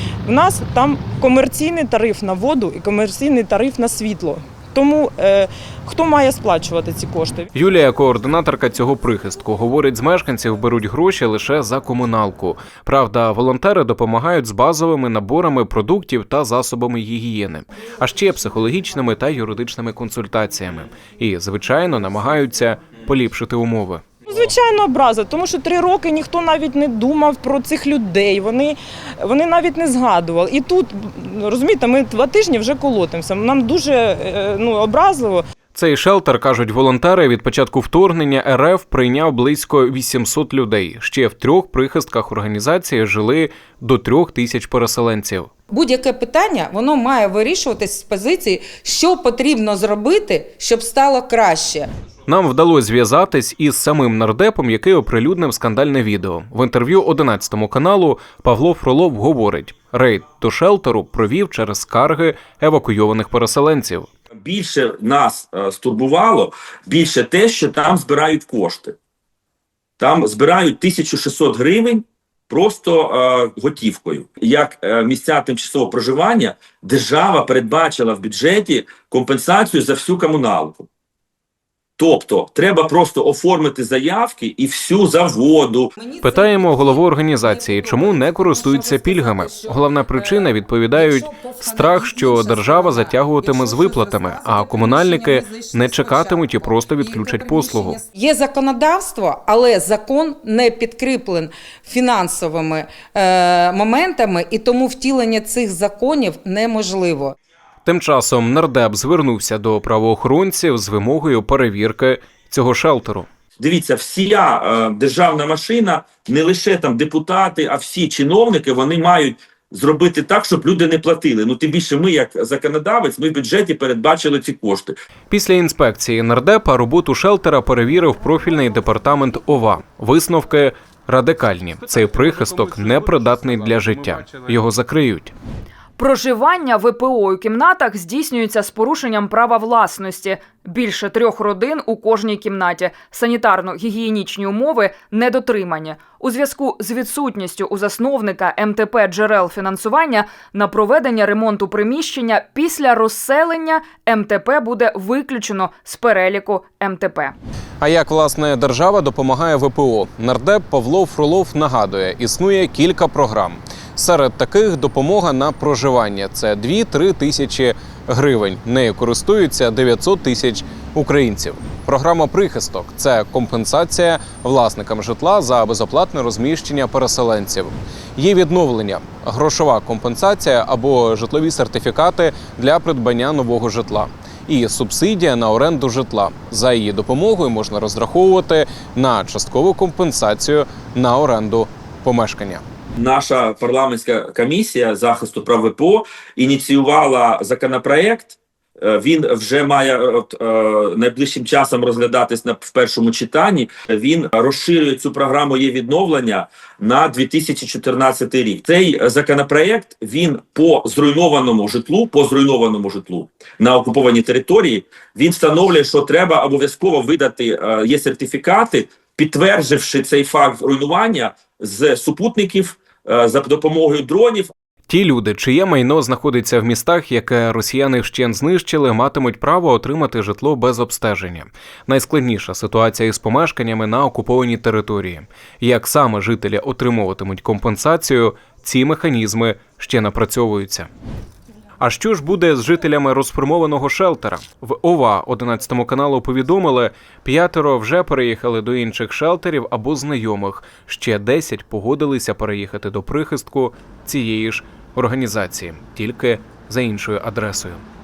В нас там комерційний тариф на воду і комерційний тариф на світло. Тому е, хто має сплачувати ці кошти? Юлія, координаторка цього прихистку, говорить, з мешканців беруть гроші лише за комуналку. Правда, волонтери допомагають з базовими наборами продуктів та засобами гігієни, а ще психологічними та юридичними консультаціями. І, звичайно, намагаються поліпшити умови. Звичайно, образа, тому що три роки ніхто навіть не думав про цих людей. Вони, вони навіть не згадували. І тут розумієте, ми два тижні вже колотимося. Нам дуже е, ну, образливо. Цей шелтер, кажуть волонтери, від початку вторгнення РФ прийняв близько 800 людей. Ще в трьох прихистках організації жили до трьох тисяч переселенців. Будь-яке питання воно має вирішуватись з позиції, що потрібно зробити, щоб стало краще. Нам вдалося зв'язатись із самим нардепом, який оприлюднив скандальне відео. В інтерв'ю 11 каналу Павло Фролов говорить: рейд до шелтеру провів через скарги евакуйованих переселенців. Більше нас е, стурбувало, більше те, що там збирають кошти. Там збирають 1600 гривень просто е, готівкою. Як е, місця тимчасового проживання, держава передбачила в бюджеті компенсацію за всю комуналку. Тобто, треба просто оформити заявки і всю заводу, Питаємо голову організації, чому не користуються пільгами. Головна причина відповідають страх, що держава затягуватиме з виплатами, а комунальники не чекатимуть і просто відключать послугу. Є законодавство, але закон не підкріплен фінансовими е, моментами, і тому втілення цих законів неможливо. Тим часом нардеп звернувся до правоохоронців з вимогою перевірки цього шелтеру. Дивіться, вся е, державна машина, не лише там депутати, а всі чиновники, вони мають зробити так, щоб люди не платили. Ну тим більше ми, як законодавець, ми в бюджеті передбачили ці кошти. Після інспекції нардепа роботу шелтера перевірив профільний департамент ОВА. Висновки радикальні. Цей прихисток непридатний для життя. Його закриють. Проживання ВПО у кімнатах здійснюється з порушенням права власності. Більше трьох родин у кожній кімнаті. Санітарно-гігієнічні умови недотримані. У зв'язку з відсутністю у засновника МТП джерел фінансування на проведення ремонту приміщення після розселення МТП буде виключено з переліку МТП. А як власне держава допомагає ВПО? Нардеп Павло Фролов нагадує, існує кілька програм. Серед таких допомога на проживання це 2-3 тисячі гривень. Нею користуються 900 тисяч українців. Програма прихисток це компенсація власникам житла за безоплатне розміщення переселенців. Є відновлення, грошова компенсація або житлові сертифікати для придбання нового житла. І субсидія на оренду житла. За її допомогою можна розраховувати на часткову компенсацію на оренду помешкання. Наша парламентська комісія захисту прав ВПО ініціювала законопроект. Е, Він вже має е, от, е, найближчим часом розглядатись на в першому читанні. Він розширює цю програму є відновлення на 2014 рік. Цей законопроект він по зруйнованому житлу, по зруйнованому житлу на окупованій території. Він встановлює, що треба обов'язково видати е, є сертифікати, підтвердживши цей факт руйнування з супутників за допомогою дронів. Ті люди, чиє майно знаходиться в містах, яке росіяни вщен знищили, матимуть право отримати житло без обстеження. Найскладніша ситуація із помешканнями на окупованій території. Як саме жителі отримуватимуть компенсацію, ці механізми ще напрацьовуються. А що ж буде з жителями розформованого шелтера? В ОВА 11 каналу повідомили, п'ятеро вже переїхали до інших шелтерів або знайомих. Ще 10 погодилися переїхати до прихистку цієї ж організації, тільки за іншою адресою.